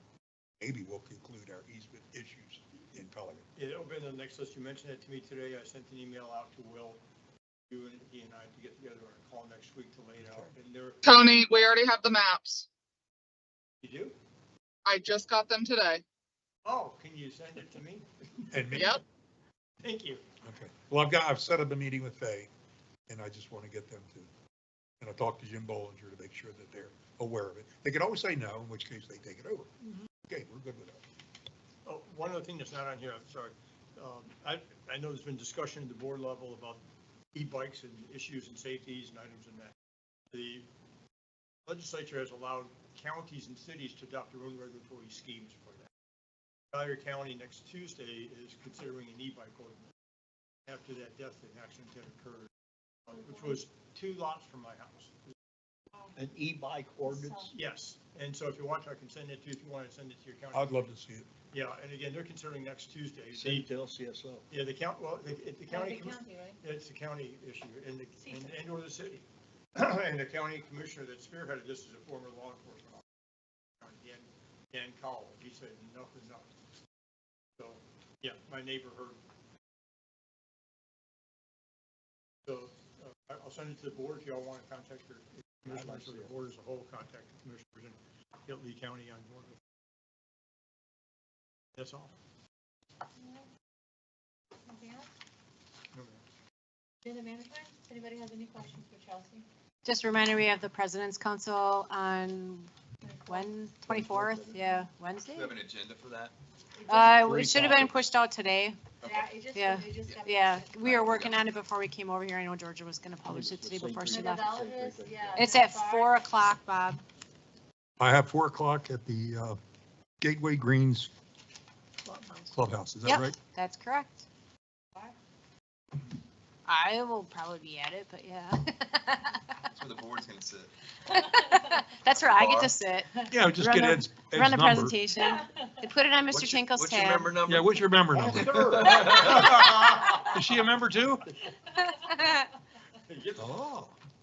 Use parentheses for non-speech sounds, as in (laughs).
maybe we'll conclude our easement issues in Pelican. Yeah, it'll be on the next list. You mentioned that to me today. I sent an email out to Will, you and he and I to get together on a call next week to lay it out. And there, Tony, we already have the maps. you do? I just got them today. Oh, can you send it to me? And me- Yep. Thank you. Okay, well, I've got, I've set up a meeting with Fay, and I just want to get them to, and I talked to Jim Bollinger to make sure that they're aware of it. They can always say no, in which case they take it over. Okay, we're good with that. Oh, one other thing that's not on here, I'm sorry. Um, I, I know there's been discussion at the board level about e-bikes and issues and safeties and items and that. The legislature has allowed counties and cities to adopt their own regulatory schemes for that. Collier County next Tuesday is considering an e-bike ordinance after that death and accident had occurred, uh, which was two lots from my house. An e-bike ordinance? Yes, and so if you want to, I can send it to you, if you want to send it to your county. I'd love to see it. Yeah, and again, they're considering next Tuesday. The- Send it to LCSO. yeah, the count, well, the, the county, commi- right? it's a county issue and, the- and, and or the city. (clears throat) And the county commissioner that spearheaded this is a former law enforcement officer, Dan, Dan Cowell. He said, enough is enough. So, yeah, my neighbor heard. So uh, I- I'll send it to the board if y'all want to contact your commissioners or the board as a whole, contact the commissioners and get Lee County on board. with it. That's all. No, ma'am. Jenna Manica, anybody has any questions for Chelsea? Just a reminder, we have the President's Council on when, 24th? Yeah, Wednesday? Do we have an agenda for that? It just- Uh, Three it should have been topics. pushed out today. Yeah, it just, yeah, it just. got- Yeah, we were (laughs) (laughs) working on it before we came over here. I know Georgia was going to publish Oh, it today before she left. Methodologist, yeah. It's at Sorry. 4 o'clock, Bob. I have four o'clock at the uh, Gateway Greens Clubhouse, is that Yep. right? That's correct. I will probably be at it, but yeah. (laughs) That's where the board's gonna sit. That's where I get Bar. to sit, Yeah, just Run get a- Ed's, Ed's run a number. presentation. They put it on Mr. What's your- Tinkle's What's your tab. member number? Yeah, (laughs) what's your (laughs) member number? Is she a member too? (laughs) Get the Oh.